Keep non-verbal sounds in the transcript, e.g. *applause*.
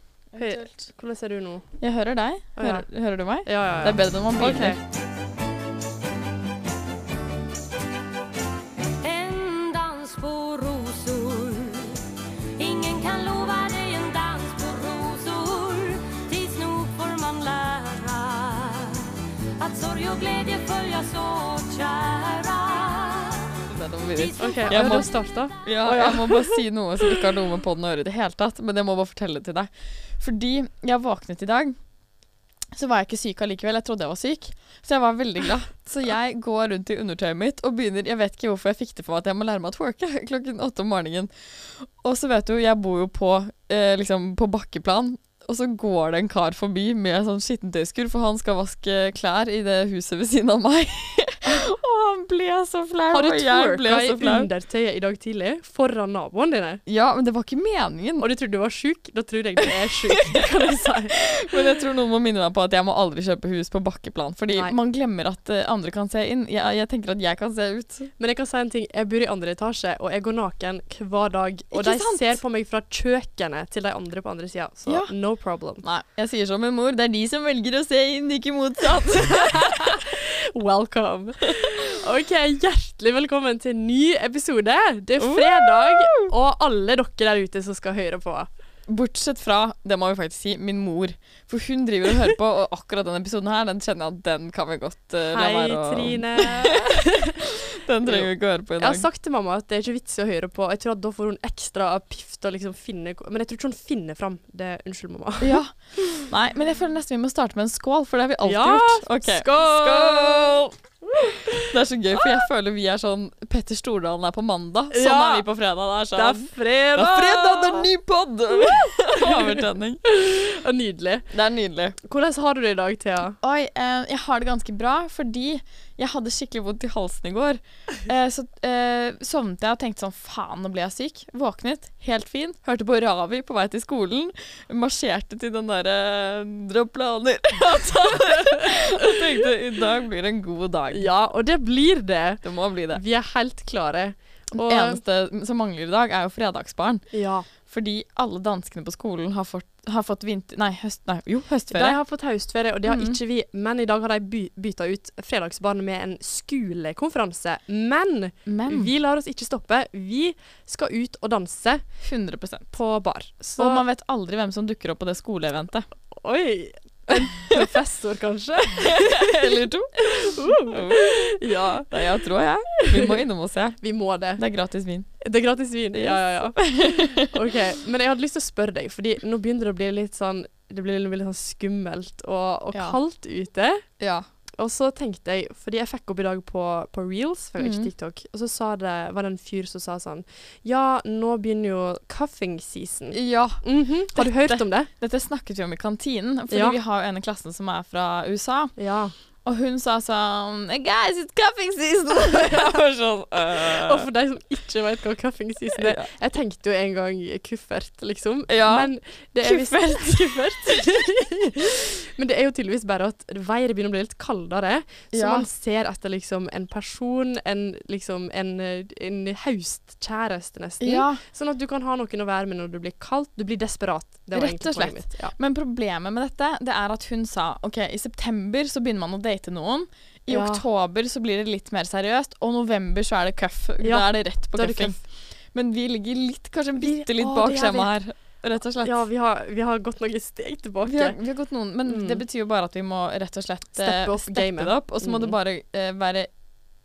eventuelt. Hvordan ser du nå? Jeg hører deg. Å, ja. Hører, hører du meg? Ja, ja, Det er bedre når man Ok. begynner. En dans på rosor Ingen kan lova dig en dans på rosor Tids nog får man lära Att sorg och glädje följas åt kära Det er bedre når man begynner. Ok, Jeg har må- du starta? Ja, jeg må bare si noe som ikke har noe med podden å gjøre i det hele tatt, men jeg må bare fortelle det til deg. Fordi jeg våknet i dag, så var jeg ikke syk allikevel. Jeg trodde jeg var syk, så jeg var veldig glad. Så jeg går rundt i undertøyet mitt og begynner Jeg vet ikke hvorfor jeg fikk det for meg at jeg må lære meg å twerke klokken åtte om morgenen. Og så vet du, jeg bor jo på, eh, liksom på bakkeplan. Og så går det en kar forbi med sånn skittentøyskur, for han skal vaske klær i det huset ved siden av meg. *laughs* og han ble så flau. Har du og jeg ble twerka i så flau. undertøyet i dag tidlig foran naboene dine? Ja, men det var ikke meningen. Og de trodde du var sjuk? Da tror jeg du er sjuk. *laughs* Det kan jeg si. Men jeg tror noen må minne meg på at jeg må aldri kjøpe hus på bakkeplan. Fordi Nei. man glemmer at eh, andre kan se inn. Jeg, jeg tenker at jeg kan se ut. Men jeg kan si en ting. Jeg bor i andre etasje, og jeg går naken hver dag. Og Ikke de sant? ser på meg fra kjøkkenet til de andre på andre sida, så Ja. no problem. Nei, jeg sier som min mor. Det er de som velger å se inn, ikke motsatt. *laughs* Welcome. *laughs* OK, hjertelig velkommen til en ny episode. Det er fredag, og alle dere der ute som skal høre på. Bortsett fra, det må vi faktisk si, min mor. For hun driver og hører på, og akkurat denne episoden her, den kjenner jeg at den kan vi godt eh, la Hei, være å Trine. Den trenger vi ikke å høre på i Jeg har dag. sagt til mamma at det er ikke vits i å høre på. Jeg tror at Da får hun ekstra pift og liksom finne Men jeg tror ikke hun finner fram. Det, unnskyld, mamma. *laughs* Ja. Nei, men jeg føler nesten vi må starte med en skål, for det har vi alltid Ja, gjort. Ok. Skål! Det er så gøy, for jeg føler vi er sånn Petter Stordalen er på mandag, sånn Ja. er vi på fredag. Det er Det er sånn fredag! Det er fredag, det er ny pod! *laughs* Overtenning. Og Nydelig. Det er nydelig. Hvordan har du det i dag, Thea? Oi, eh, jeg har det ganske bra fordi jeg hadde skikkelig vondt i halsen i går. Eh, så eh, sovnet jeg og tenkte sånn faen, nå ble jeg syk. Våknet, helt fin. Hørte på Ravi på vei til skolen. Marsjerte til den derre Dra planer. *laughs* og tenkte i dag blir en god dag. Ja, og det blir det. Det må bli det. Vi er helt klare. Det Og, eh, eneste som mangler i dag, er jo fredagsbarn. ja. Fordi alle danskene på skolen har fått, har fått vinter... Nei, høst, nei, jo, De høstferie. har fått høstferie, og det har Mhm. ikke vi. Men i dag har de by bytta ut fredagsbarn med en skolekonferanse. Men Men vi lar oss ikke stoppe. Vi skal ut og danse 100 på bar. Så Og man vet aldri hvem som dukker opp på det skoleeventet. Oi! En professor, kanskje? Eller to. *laughs* ja. Nei, jeg tror jeg. Vi må innom og se. Vi må det. Det er gratis vin. Det er gratis vin. Ja, ja, ja. *laughs* Ok, Men jeg hadde lyst til å spørre deg, fordi nå begynner det å bli litt sånn det blir litt sånn skummelt og, og Ja. kaldt ute. Ja. Og så tenkte jeg, fordi jeg fikk opp i dag på, på Reels, for jeg har Mhm. ikke TikTok, og så sa det, var det en fyr som sa sånn Ja, nå begynner jo cuffing season. Mhm, Har du hørt om det? Dette snakket vi om i kantinen, fordi Ja. vi har jo en i klassen som er fra USA. Ja. Og hun sa sånn Guys, it's cuffing season! jeg var sånn Og øh. for de som ikke vet hva cuffing season er Jeg tenkte jo en gang kuffert, liksom. Ja. Men det er visst- kuffert. *laughs* Men det er jo tydeligvis bare at været begynner å bli litt kaldere, så Ja. man ser etter liksom en person, en, liksom en, eh, en haustkjæreste, nesten. Ja. Sånn at du kan ha noen å være med når det blir kaldt. Du blir desperat. Det var Rett egentlig og slett. poenget mitt. Ja. Men problemet med dette det er at hun sa ok, i september så begynner man å date noen. I Ja. oktober så blir det litt mer seriøst, og november så er det cuff. Da Ja, er det rett på da er det cuffing. Men vi ligger litt, kanskje Vi- bitte litt Å, bak det er vi. skjemaet her, rett og slett. Ja, vi har, vi har gått noen steg tilbake. Vi har, vi har gått noen, men Mm. det betyr jo bare at vi må rett og slett eh, Steppe opp gamet. det opp. Og så må Mm. det bare eh, være